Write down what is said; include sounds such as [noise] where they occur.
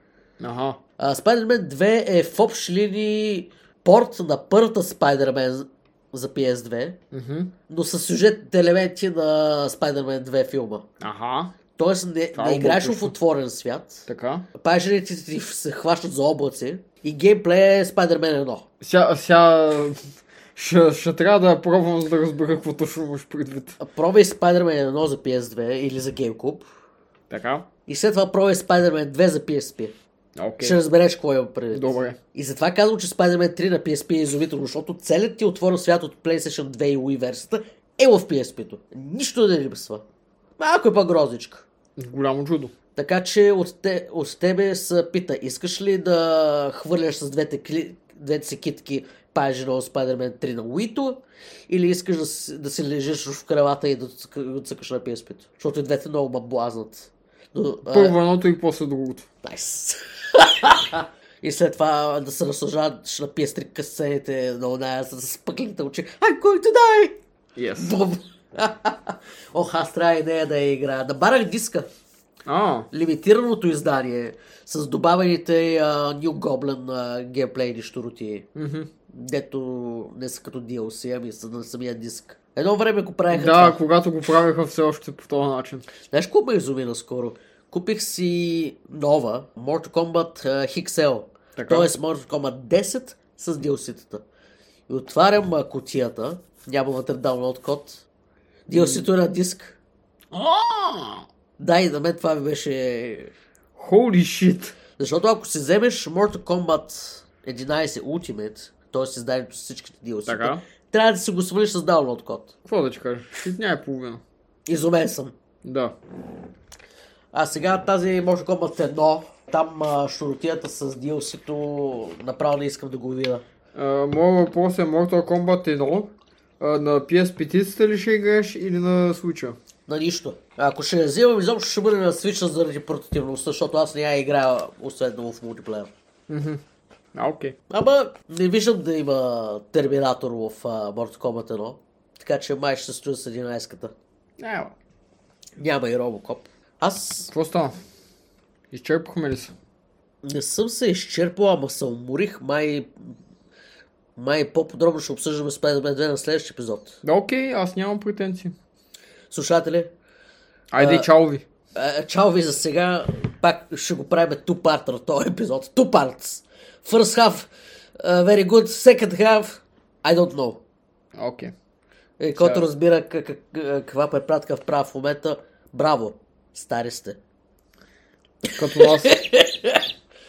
Аха. А, Spider-Man 2 е в общи линии порт на първата Spider-Man за PS2, Мгм. но с сюжетните елементи на Spider-Man 2 филма. Аха. Тоест не, Това е не играеш в отлично. отворен свят, Така. пажените ти се хващат за облаци и геймплей е Spider-Man 1. Сега, сега ще, ще трябва да я пробвам, за да разбера какво точно имаш предвид. А, Пробай Spider-Man 1 за PS2 или за GameCube Така. и след това пробай Spider-Man 2 за PSP. Окей. Ще разбереш е какво има предвид. Добре. И затова казвам, че Spider-Man 3 на PSP е изумително, защото целият ти отворен свят от PlayStation 2 и Wii версията е в PSP-то. Нищо да не липсва. Малко е по-грозничка. Голямо чудо. Така че от, те, от тебе се пита, искаш ли да хвърляш с двете, кли, двете си китки пажи на Spider-Man 3 на Уито, или искаш да, си- да си лежиш в кралата и да цъка- да цъкаш на PSP? Защото и двете много ма блазнат. Но, а, Първо едното и после другото. Найс. [laughs] И след това да се наслаждаваш на PS3 касетите, на оная с спъклените очи. I'm going to die! Yes. Бум! [laughs] Ох, аз трябва и нея да я играя. Набарах диска, А, лимитираното издание, с добавените а, New Goblin а, геймплейни штороти, мгм. дето не са като DLC, ами са на самия диск. Едно време го правиха това. да, когато го правиха все още по този начин. Знаеш какво ме изуми наскоро? Купих си нова Mortal Kombat а, XL. Така. Тоест Mortal Kombat 10 с DLC-тата. И отварям а, кутията, няма вътре download код. DLC-то е на диск. А! Да, и на мен това ми беше... Holy shit! Защото ако си вземеш Mortal Kombat 11 Ultimate, т.е. изданието с всичките DLC, Така. трябва да си го свалиш с download код. Какво да ти кажа? Shit няма и половина. Изумен съм. Да. А сега тази Mortal Kombat 1, там а, шуротията с DLC-то направо не искам да го видя. А, моят въпрос е Mortal Kombat 1. А, на PSP-тицата ли ще играеш или на Switch-а? На нищо. Ако ще я взимам, изобщо ще бъде на Switch заради портативността, защото аз не я играя освен в мултиплеер. А, окей. Ама не виждам да има терминатор в а, Mortal Kombat 1, така че май ще стоя с 11-ката. Няма. Няма и Robocop. Аз Какво стана? Изчерпахме ли се? не съм се изчерпал, ама се уморих. Май, май по-подробно ще обсъждаме Spider-Man 2 на следващия епизод. Да, окей, аз нямам претенции. Слушатели, Айде, чао ви! А, Е, Чао ви за сега. Пак ще го правим тупарт на този епизод. Two parts. First half, uh, very good. Second half, I don't know. Окей. И който разбира как- как- каква препратка вправя в момента, браво, стари сте. Като нас.